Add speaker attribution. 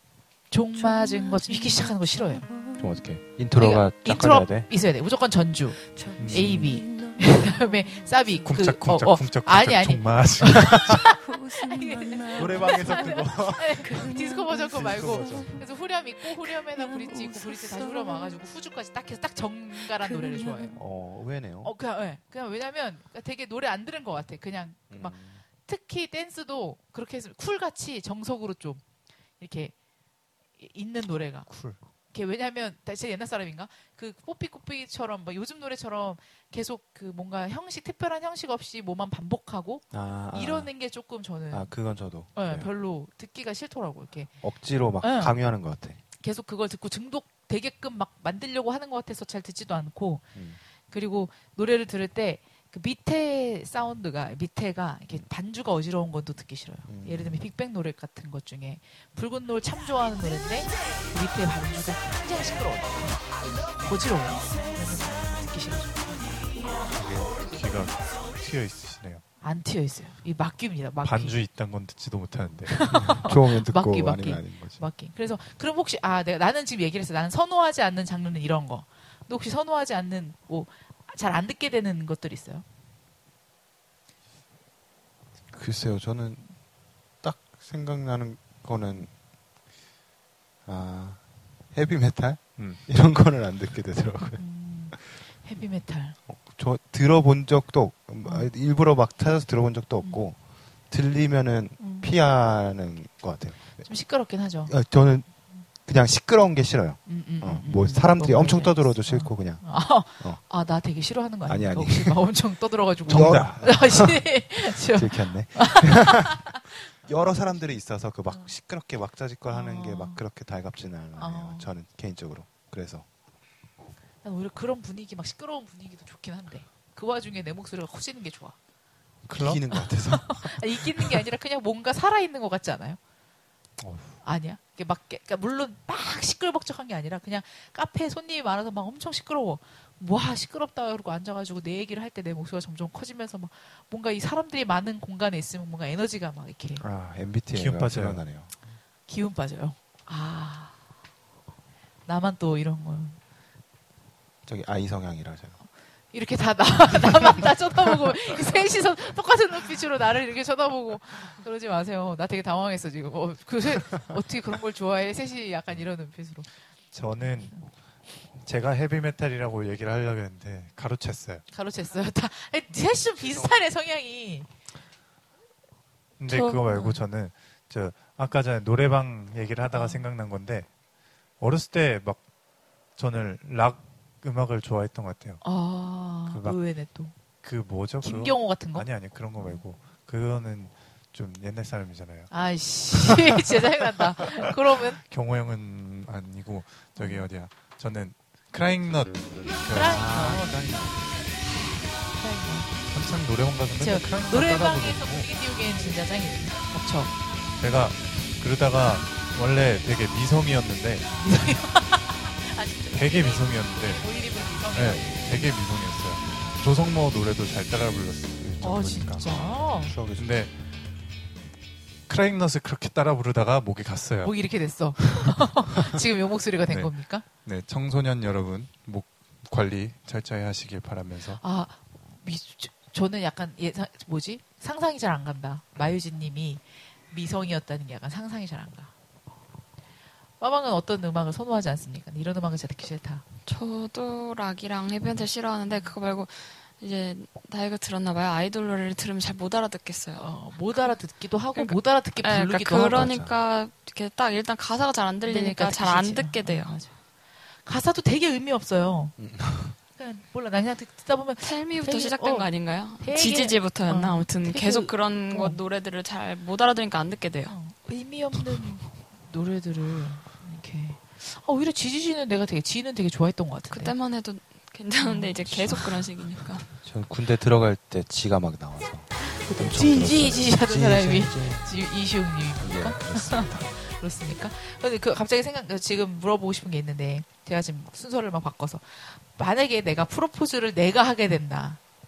Speaker 1: 종 맞은 것 이렇게 시작하는 거 싫어요.
Speaker 2: 좀 어떻게 인트로가 쫙 가야
Speaker 1: 인트로
Speaker 2: 돼.
Speaker 1: 있어야 돼. 무조건 전주,
Speaker 3: 음.
Speaker 1: A B 그다음에 사비 그-
Speaker 3: 쿵짝 쿵짝
Speaker 1: 어, 어.
Speaker 3: 쿵짝
Speaker 1: 아니
Speaker 3: 쿵짝
Speaker 1: 아니
Speaker 3: 정말 노래방에서 그거
Speaker 1: 그 디스코 버전 거 말고
Speaker 3: 맞아.
Speaker 1: 그래서 후렴 있고 후렴에다 브릿지 있고 브릿지 다시 후렴 와가지고 후주까지 딱 해서 딱 정갈한 노래를 좋아해요.
Speaker 2: 어, 의외네요.
Speaker 1: 어 그냥 예. 그냥 왜냐면 되게 노래 안 들은 것 같아. 그냥 막
Speaker 2: 음.
Speaker 1: 특히 댄스도 그렇게 했으면 쿨같이 정석으로 좀 이렇게 이- 있는 노래가
Speaker 3: 쿨.
Speaker 1: 이렇게 왜냐하면 다시 옛날 사람인가 그 뽀삐뽀삐처럼 뭐 요즘 노래처럼 계속 그 뭔가 형식 특별한 형식 없이 뭐만 반복하고
Speaker 2: 아, 아,
Speaker 1: 이러는 게 조금 저는
Speaker 2: 아, 그건 저도.
Speaker 1: 예,
Speaker 2: 네.
Speaker 1: 별로 듣기가 싫더라고 이렇게
Speaker 2: 억지로 막
Speaker 1: 네.
Speaker 2: 강요하는 것 같아.
Speaker 1: 계속 그걸 듣고 중독되게끔 막 만들려고 하는 것 같아서 잘 듣지도 않고
Speaker 2: 음.
Speaker 1: 그리고 노래를 들을 때 그 밑에 사운드가 밑에가 이렇게 반주가 어지러운 것도 듣기 싫어요.
Speaker 2: 음.
Speaker 1: 예를 들면 빅뱅 노래 같은 것 중에 붉은 노을 참 좋아하는 노래인데 그 밑에 반주가 굉장히 시끄러워. 요 어지러워요. 그래서 듣기 싫어요.
Speaker 3: 예, 귀가 튀어 있으시네요.
Speaker 1: 안 튀어 있어요. 이 막깁니다. 막기.
Speaker 3: 반주 있단 건 듣지도 못하는데
Speaker 2: 좋으면 듣고
Speaker 1: 어, 맞기, 맞기.
Speaker 2: 아니면 아닌 거지.
Speaker 1: 막기. 그래서 그럼 혹시 아 내가 나는 지금 얘기를 했어. 나는 선호하지 않는 장르는 이런 거. 근데 혹시 선호하지 않는 뭐 잘 안 듣게 되는 것들 있어요?
Speaker 2: 글쎄요, 저는 딱 생각나는 거는 아 헤비 메탈
Speaker 3: 음.
Speaker 2: 이런 거는 안 듣게 되더라고요.
Speaker 1: 음, 헤비메탈.
Speaker 2: 저 들어본 적도 없- 음, 아, 일부러 막 찾아서 들어본 적도 없고 들리면은
Speaker 1: 음.
Speaker 2: 피하는 것 같아요.
Speaker 1: 좀 시끄럽긴 하죠.
Speaker 2: 아, 저는 그냥 시끄러운 게 싫어요.
Speaker 1: 음, 음,
Speaker 2: 어,
Speaker 1: 음,
Speaker 2: 뭐
Speaker 1: 음.
Speaker 2: 사람들이
Speaker 1: 너무
Speaker 2: 엄청
Speaker 1: 그래.
Speaker 2: 떠들어도
Speaker 1: 어.
Speaker 2: 싫고 그냥
Speaker 1: 아,
Speaker 2: 어.
Speaker 1: 아, 나 되게 싫어하는 거 아니야?
Speaker 2: 아니, 아니.
Speaker 1: 혹시 막 엄청 떠들어가지고.
Speaker 2: 정답.
Speaker 1: 아, 씨. 저-
Speaker 2: 들켰네. 여러 사람들이 있어서 그 막 시끄럽게 왁자지껄 하는
Speaker 1: 어.
Speaker 2: 게 막 그렇게 달갑지는 않아요.
Speaker 1: 어.
Speaker 2: 저는 개인적으로. 그래서
Speaker 1: 난 오히려 그런 분위기, 막 시끄러운 분위기도 좋긴 한데. 그 와중에 내 목소리가 커지는 게 좋아.
Speaker 3: 클럽?
Speaker 2: 이기는 것 같아서.
Speaker 1: 아, 이기는 게 아니라 그냥 뭔가 살아있는 것 같지 않아요?
Speaker 3: 어휴.
Speaker 1: 아니야. 이게 막, 깨- 그러니까 물론 막 시끌벅적한 게 아니라 그냥 카페에 손님이 많아서 막 엄청 시끄러워. 와, 시끄럽다. 그러고 앉아가지고 내 얘기를 할 때 내 목소리가 점점 커지면서 막 뭔가 이 사람들이 많은 공간에 있으면 뭔가 에너지가 막 이렇게
Speaker 2: 아, MBTI가
Speaker 3: 기운 빠져요.
Speaker 2: 생각나네요.
Speaker 1: 기운 빠져요. 아. 나만 또 이런 거.
Speaker 2: 저기 아이 성향이라 제가.
Speaker 1: 이렇게 다 나, 나만 다 쳐다보고 이 셋이서 똑같은 눈빛으로 나를 이렇게 쳐다보고 그러지 마세요. 나 되게 당황했어 지금. 어, 그 셋, 어떻게 그런 걸 좋아해? 셋이 약간 이런 눈빛으로.
Speaker 3: 저는 제가 헤비메탈이라고 얘기를 하려고 했는데 가로챘어요.
Speaker 1: 가로챘어요. 다, 셋이 비슷하네, 성향이.
Speaker 3: 근데
Speaker 4: 저-
Speaker 3: 그거 말고 저는 저 아까 전에 노래방 얘기를
Speaker 1: 아.
Speaker 3: 하다가 생각난 건데 어렸을 때 막 저는 락 음악을 좋아했던 것 같아요.
Speaker 1: 아,
Speaker 3: 그 막-
Speaker 1: 의외네 또.
Speaker 3: 그 뭐죠? 그거?
Speaker 1: 김경호 같은 거?
Speaker 3: 아니 아니 그런 거 말고 그거는 좀 옛날 사람이잖아요.
Speaker 1: 아이씨, 진짜 짜증난다. 그러면
Speaker 3: 경호 형은 아니고 저기
Speaker 1: 음.
Speaker 3: 어디야? 저는 크라잉넛 그
Speaker 1: 크라잉넛.
Speaker 3: 한창 노래방 가서
Speaker 1: 제
Speaker 3: 맨날 크라잉넛
Speaker 1: 노래방에서
Speaker 3: 따라 부르고 어.
Speaker 1: 분위기 띄우기엔 진짜 짱이네. 그쵸.
Speaker 3: 제가 그러다가 원래 되게 미성이었는데
Speaker 1: 아, 진짜.
Speaker 3: 되게 미성이었는데
Speaker 1: 올리브 이성.
Speaker 3: 네, 되게 미성이었어요. 조성모 노래도 잘 따라 불렀어요.
Speaker 1: 아,
Speaker 3: 보니까.
Speaker 1: 진짜.
Speaker 2: 추억의 좀
Speaker 3: 근데 크라잉넛을 그렇게 따라 부르다가 목이 갔어요.
Speaker 1: 목이 이렇게 됐어. 지금 요 목소리가 된
Speaker 3: 네.
Speaker 1: 겁니까?
Speaker 3: 네, 청소년 여러분 목 관리 철저히 하시길 바라면서
Speaker 1: 아, 미, 저- 저는 약간 예상, 뭐지? 상상이 잘 안 간다. 마유진 님이 미성이었다는 게 약간 상상이 잘 안 가. 빠방은 어떤 음악을 선호하지 않습니까? 이런 음악은 제가 듣기 싫다.
Speaker 4: 저도 락이랑 헤비메탈 싫어하는데 그거 말고 이제 나이가 들었나 봐요. 아이돌 노래를 들으면 잘 못 알아듣겠어요.
Speaker 1: 어, 못 알아듣기도 하고
Speaker 4: 그러니까-
Speaker 1: 못 알아듣게
Speaker 4: 네,
Speaker 1: 부르기도
Speaker 4: 그러니까
Speaker 1: 하고.
Speaker 4: 그러니까 이렇게 딱 일단 가사가 잘 안 들리니까
Speaker 1: 그러니까
Speaker 4: 잘 안
Speaker 1: 듣기 싫지.
Speaker 4: 듣게 돼요.
Speaker 1: 어, 맞아. 가사도 되게 의미 없어요.
Speaker 3: 음.
Speaker 1: 그냥 몰라. 난 그냥 듣- 듣다 보면
Speaker 4: 텔미부터
Speaker 1: 되게-
Speaker 4: 시작된
Speaker 1: 어,
Speaker 4: 거 아닌가요?
Speaker 1: 되게-
Speaker 4: 지지지부터였나
Speaker 1: 어,
Speaker 4: 아무튼
Speaker 1: 되게-
Speaker 4: 계속 그런 거
Speaker 1: 어.
Speaker 4: 노래들을 잘 못 알아들으니까 안 듣게 돼요.
Speaker 1: 어, 의미 없는 노래들을 이렇게 어, 오히려 지지지는 내가 되게 지는 되게 좋아했던 것 같은데.
Speaker 4: 그때만 해도 괜찮은데 이제 계속 음, 그런 식이니까.
Speaker 2: 전 군대 들어갈 때 지가 막 나와서. 엄청
Speaker 1: 지지
Speaker 2: 들었어요.
Speaker 1: 지지 하던
Speaker 2: 지,
Speaker 1: 그렇죠. 사람이
Speaker 2: 지, 지.
Speaker 3: 네.
Speaker 2: 예,
Speaker 1: 이시웅님입니까? 어,
Speaker 2: 그렇습니다.
Speaker 1: 그렇습니까? 근데 그 갑자기 생각 지금 물어보고 싶은 게 있는데 제가 지금 순서를 막 바꿔서 만약에 내가 프로포즈를 내가 하게 된다.